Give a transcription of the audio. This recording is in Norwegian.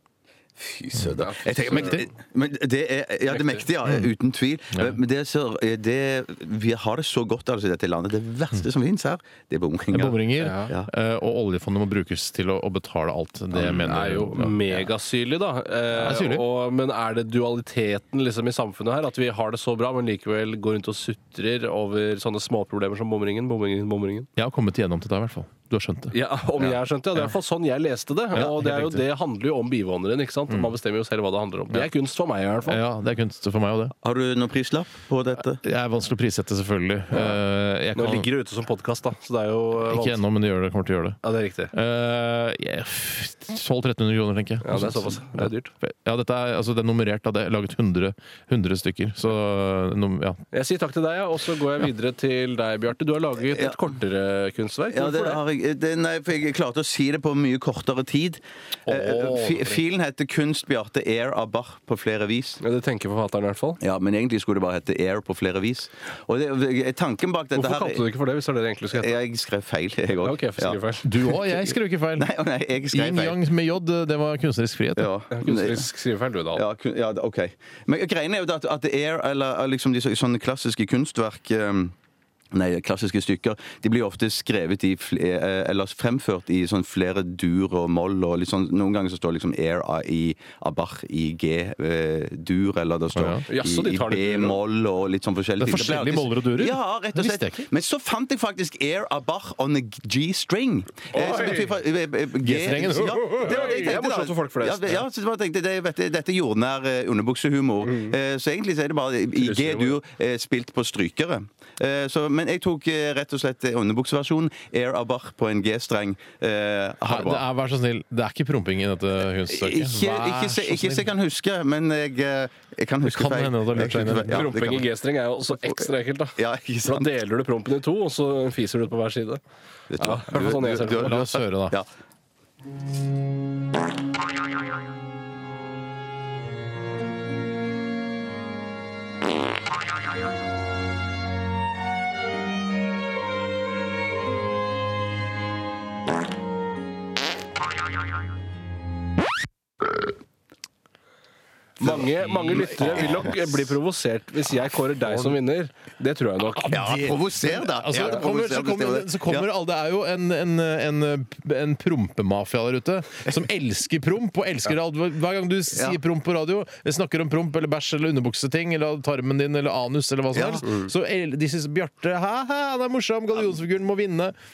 Fy søder. Jeg tenker, men, Mektig. men det er, ja, det er mektig, ja. Uten tvil. Men det, så, det, vi har det så godt altså, i dette landet. Det verste som finnes her, det er bomringer. Bomringer. Ja. eh, Og oljefondet må brukes til å, å betale alt. Det Den mener er jo ja. megasyrlig, da. Eh, er syrlig. og, men er det dualiteten liksom, i samfunnet her? At vi har det så bra, men likevel går rundt og sutrer over sånne småproblemer som bomringen, bomringen, bomringen? Jeg har kommet igjennom til deg, i hvert fall. Du har skjønt det. Ja, om jeg har skjønt det. ja. Det er i hvert fall sånn jeg leste det. Ja, og det, er jo, helt riktig. det handler jo om bivåneren, ikke sant? Man bestemmer jo selv hva det handler om. Det er kunst for meg, i hvert fall. Ja, det er kunst for meg òg, det. Har du noen prislapp på dette? Det er vanskelig å prissette, selvfølgelig. Eh, Jeg Nå kan, ligger det ute som podkast, da, så det er jo eh, ikke vanskelig. ennå, men det gjør det. Kommer til å gjøre det. Ja, det er riktig. Eh, jeg- 1200-1300 kroner, tenker jeg. Ja, det er såpass. Det er dyrt. Ja, dette er, altså, det er nummerert. Da. Det er laget 100, 100 stykker. Så eh, num, ja. Jeg sier takk til deg, ja, og så går jeg videre til deg, Bjarte. Du har laget Ja. et kortere kunstverk. Ja, det Hvorfor har jeg, det, nei, for jeg klarte å si det på mye kortere tid. Åh. Eh, fi- Filen heter 'Kunst Bjarte Air av Bach på flere vis'. Ja, det tenker forfatteren, i hvert fall. Ja, Men egentlig skulle det bare hete Air på flere vis. Og det, tanken bak dette Hvorfor her kalte du det ikke for det, hvis det er det det egentlig skal hete? Jeg skrev feil, jeg òg. Ja, ok, jeg får skrive feil. Du òg, jeg skrev ikke feil. Nei, å nei, jeg skrev feil. Yin-yang med J, det var kunstnerisk frihet. det. Ja. Kunstnerisk skrivefeil, du, da. Ja, kun, ja, OK. Men greien er jo at, at Air, eller liksom de så- sånne klassiske kunstverk eh, Nei, klassiske stykker. De blir ofte skrevet i fle- eh, Eller fremført i sånn flere dur og moll og litt sånn Noen ganger så står liksom Air a- i Abach i G-dur, eller det står Å, ja. Jaså, de i, i tar det i dur, da. B-moll og litt sånn forskjellige Det er ting. blir forskjellige alltid- moller og durer? Ja, rett Det og visste jeg slett. ikke. Men så fant jeg faktisk Air Abach on a G-string. Eh, som betyr for- eh, eh, G- G-strengen. Ja, det var det jeg Det er tenkte. da. morsomt for folk flest. Ja, det- ja, så jeg bare tenkte, det, vet, du, dette er jordnær eh, underbuksehumor. Eh, så egentlig så er det bare i G-dur eh, spilt på strykere. Eh, så, men jeg tok eh, rett og slett eh, underbukseversjonen. Air Abach på en G-streng. Eh, ha det Nei, det bra. er, vær så snill, det er ikke promping i dette kunststykket. Ikke, ikke, se- ikke så jeg kan huske, men jeg, eh, jeg kan huske kan feil. hende at du har lurt Jeg kan deg inn i huske feil. Ja, det Promping i kan- G-streng er jo også ekstra ekkelt, da. Ja, ikke For sant. Da deler du prompen i to, og så fiser du ut på hver side. Vet du Ja, hva? i hvert fall sånn jeg ser det. La oss høre, da. Ja. Thank Mange, mange lyttere vil nok bli provosert hvis jeg kårer deg som vinner. Det tror jeg nok. Ja, provoser, da! Altså, Ja, det kommer, så provoser, kommer, bestemmer så kommer Ja. alle, Det er jo en, en, en, en prompemafia der ute som elsker promp. og elsker alt. Hver gang du sier Ja. promp på radio, snakker om promp eller bæsj eller underbukseting eller tarmen din eller anus eller hva som Ja. helst, så el- de syns Bjarte hæ, hæ, han er morsom, Galle Jonsfiguren må vinne.